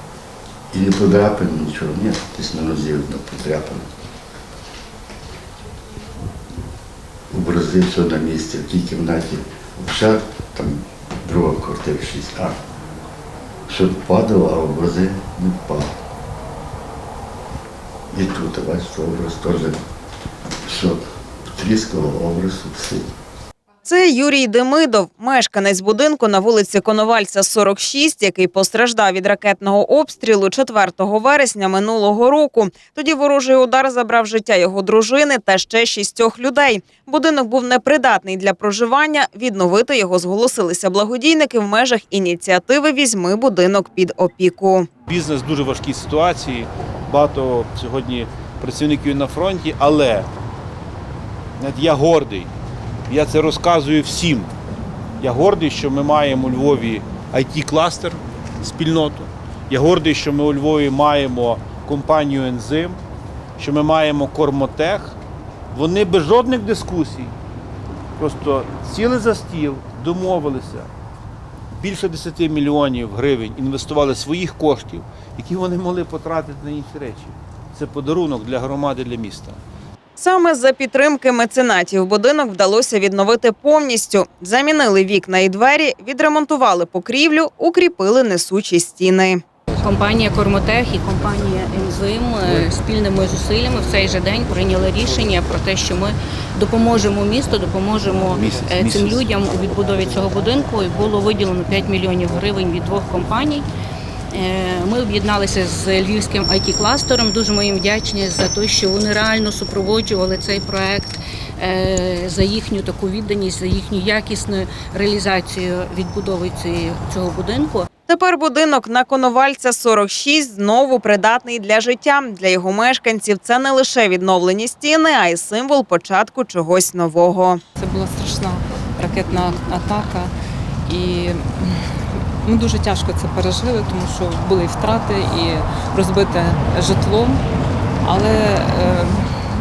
І не подряпин, нічого, ні, десь на нозі одно подряпано. Образи все на місці, в тій кімнаті. Ще там друга квартира 6А. Все падало, а образи не впали. І тут, бачите, образ теж все тріскало, образ все. Це Юрій Демидов, мешканець будинку на вулиці Коновальця, 46, який постраждав від ракетного обстрілу 4 вересня минулого року. Тоді ворожий удар забрав життя його дружини та ще шістьох людей. Будинок був непридатний для проживання. Відновити його зголосилися благодійники в межах ініціативи Візьми будинок під опіку. Бізнес дуже важкій ситуації. Багато сьогодні працівників на фронті, але я гордий. Я це розказую всім. Я гордий, що ми маємо у Львові IT-кластер, спільноту. Я гордий, що ми у Львові маємо компанію Ензим, що ми маємо Кормотех. Вони без жодних дискусій. Просто сіли за стіл, домовилися. Більше 10 мільйонів гривень інвестували своїх коштів, які вони могли потратити на інші речі. Це подарунок для громади, для міста. Саме за підтримки меценатів будинок вдалося відновити повністю. Замінили вікна і двері, відремонтували покрівлю, укріпили несучі стіни. Компанія Кормотех і компанія Ензим спільними зусиллями в цей же день прийняли рішення про те, що ми допоможемо місту, допоможемо е, цим людям у відбудові цього будинку. І було виділено 5 мільйонів гривень від двох компаній. Е, Ми об'єдналися з львівським it кластером Дуже ми їм вдячні за те, що вони реально супроводжували цей проект е, за їхню таку відданість, за їхню якісну реалізацію відбудови цієї- цього будинку. Тепер будинок на Коновальця 46 знову придатний для життя. Для його мешканців це не лише відновлені стіни, а й символ початку чогось нового. Це була страшна ракетна атака, і ми дуже тяжко це пережили, тому що були і втрати, і розбите житло. Але е,